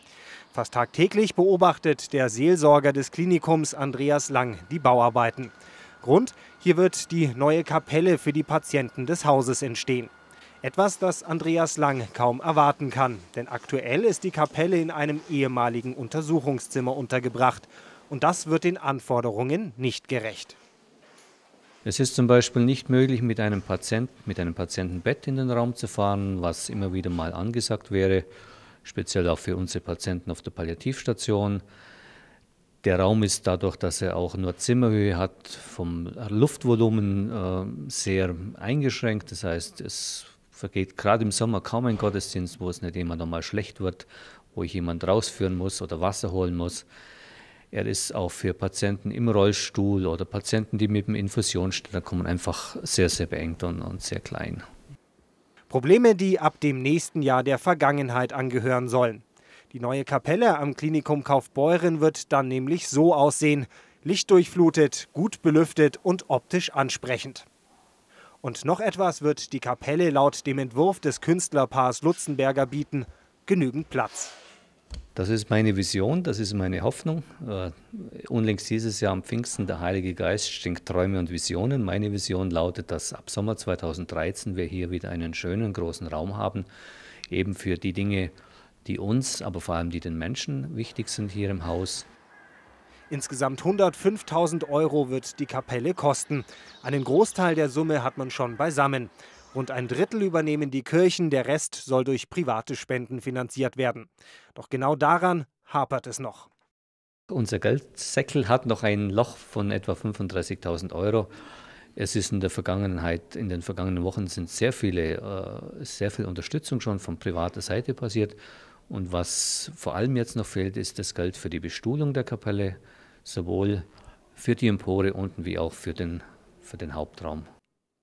Fast tagtäglich beobachtet der Seelsorger des Klinikums Andreas Lang die Bauarbeiten. Grund, hier wird die neue Kapelle für die Patienten des Hauses entstehen. Etwas, das Andreas Lang kaum erwarten kann, denn aktuell ist die Kapelle in einem ehemaligen Untersuchungszimmer untergebracht. Und das wird den Anforderungen nicht gerecht. Es ist zum Beispiel nicht möglich, mit einem, Patient, mit einem Patientenbett in den Raum zu fahren, was immer wieder mal angesagt wäre, speziell auch für unsere Patienten auf der Palliativstation. Der Raum ist dadurch, dass er auch nur Zimmerhöhe hat, vom Luftvolumen äh, sehr eingeschränkt. Das heißt, es vergeht gerade im Sommer kaum ein Gottesdienst, wo es nicht immer mal schlecht wird, wo ich jemand rausführen muss oder Wasser holen muss. Er ist auch für Patienten im Rollstuhl oder Patienten, die mit dem Infusionsständer kommen, einfach sehr, sehr beengt und, und sehr klein. Probleme, die ab dem nächsten Jahr der Vergangenheit angehören sollen. Die neue Kapelle am Klinikum Kaufbeuren wird dann nämlich so aussehen: lichtdurchflutet, gut belüftet und optisch ansprechend. Und noch etwas wird die Kapelle laut dem Entwurf des Künstlerpaars Lutzenberger bieten: genügend Platz. Das ist meine Vision, das ist meine Hoffnung. Uh, unlängst dieses Jahr am Pfingsten, der Heilige Geist schenkt Träume und Visionen. Meine Vision lautet, dass ab Sommer 2013 wir hier wieder einen schönen großen Raum haben, eben für die Dinge, die uns, aber vor allem die den Menschen wichtig sind hier im Haus. Insgesamt 105.000 Euro wird die Kapelle kosten. Einen Großteil der Summe hat man schon beisammen. Rund ein Drittel übernehmen die Kirchen, der Rest soll durch private Spenden finanziert werden. Doch genau daran hapert es noch. Unser Geldsäckel hat noch ein Loch von etwa 35.000 Euro. Es ist in der Vergangenheit, in den vergangenen Wochen sind sehr viele, äh, sehr viel Unterstützung schon von privater Seite passiert. Und was vor allem jetzt noch fehlt, ist das Geld für die Bestuhlung der Kapelle, sowohl für die Empore unten wie auch für den, für den Hauptraum.